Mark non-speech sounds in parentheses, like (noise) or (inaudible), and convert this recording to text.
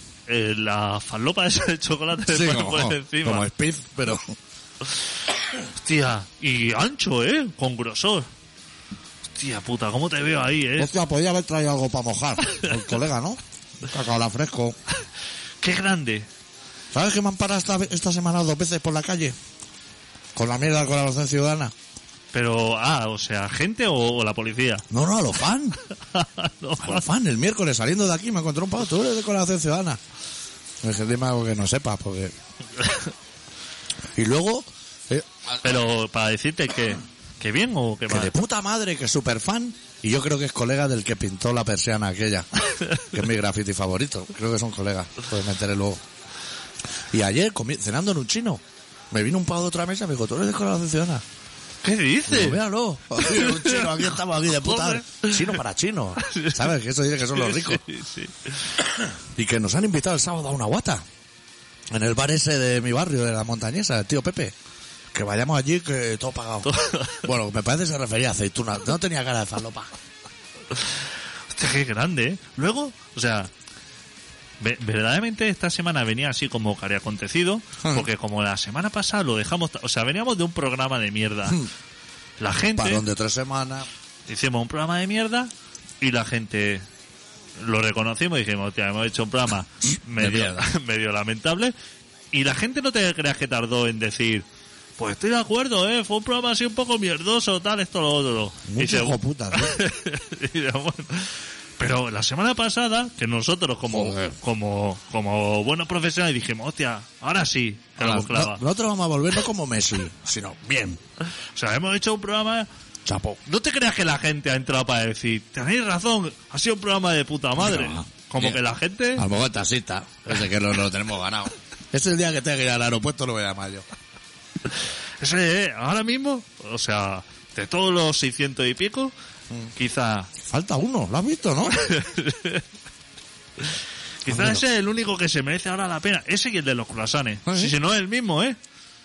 eh, la falopa esa de chocolate que (laughs) Sí, ponen como, por encima como Spiff, (laughs) pero hostia y ancho eh con grosor hostia puta cómo te veo ahí eh Hostia, podía haber traído algo para mojar. El colega, ¿no? Cacao la fresco. qué grande ¿Sabes que me han parado esta, esta semana dos veces por la calle? Con la mierda de colaboración ciudadana. pero ah o sea gente o, o la policía No, no, a los (laughs) fan. No, A los fan. El miércoles saliendo de aquí me encontré un pavo. Tú eres de colaboración ciudadana. Es el tema que no sepas, (laughs) porque... Y luego... eh, pero para decirte que que bien o que que de mal puta madre, que es super fan. Y yo creo que es colega del que pintó la persiana (laughs) aquella. Que es mi graffiti favorito. Creo que son colegas. Pues me enteré luego. Y ayer, comi- cenando en un chino, me vino un pavo de otra mesa y me dijo, tú eres de colaboración ciudadana. qué Digo, dices (laughs) míralo. Aquí, un chino, aquí estamos aquí de puta. Chino para chino. (laughs) ¿Sabes? Que eso dice que son los ricos. Sí, sí. Y que nos han invitado el sábado a una guata. En el bar ese de mi barrio, de la montañesa, el tío Pepe. que vayamos allí, que todo pagado. Todo- (laughs) bueno, me parece que se refería a aceituna. No tenía cara de falopa. Hostia, qué grande, ¿eh? Luego, o sea, ve- verdaderamente esta semana venía así como que había acontecido, Hmm. porque como la semana pasada lo dejamos, ta- o sea, veníamos de un programa de mierda. Hmm. La gente, Parón de tres semanas. hicimos un programa de mierda y la gente lo reconocimos y dijimos, hostia, hemos hecho un programa medio, mierda. (laughs) medio lamentable y la gente no te creas que tardó en decir, pues estoy de acuerdo, ¿eh? fue un programa así un poco mierdoso, tal, esto, lo otro. Y Mucho se- (laughs) hijo puta, tío. Y digo, bueno. Pero la semana pasada, que nosotros como, Joder. como, como buenos profesionales dijimos, hostia, ahora sí, que lo hemos clavado". No- Nosotros vamos a volver no como Messi, sino bien. O sea, hemos hecho un programa... Chapo. No te creas que la gente ha entrado para decir, tenéis razón, ha sido un programa de puta madre. No. Como Bien. que la gente... A lo mejor el taxista. Ese que lo, lo tenemos ganado. Ese día que tenga que ir al aeropuerto lo voy a llamar yo. ese, eh, ahora mismo, o sea, de todos los 600 y pico, Mm. quizá... Falta uno, lo has visto, ¿no? Quizá Hombre, ese es el único que se merece ahora la pena. Ese y el de los croissants. Ah, Si, ¿eh? si no es el mismo, ¿eh?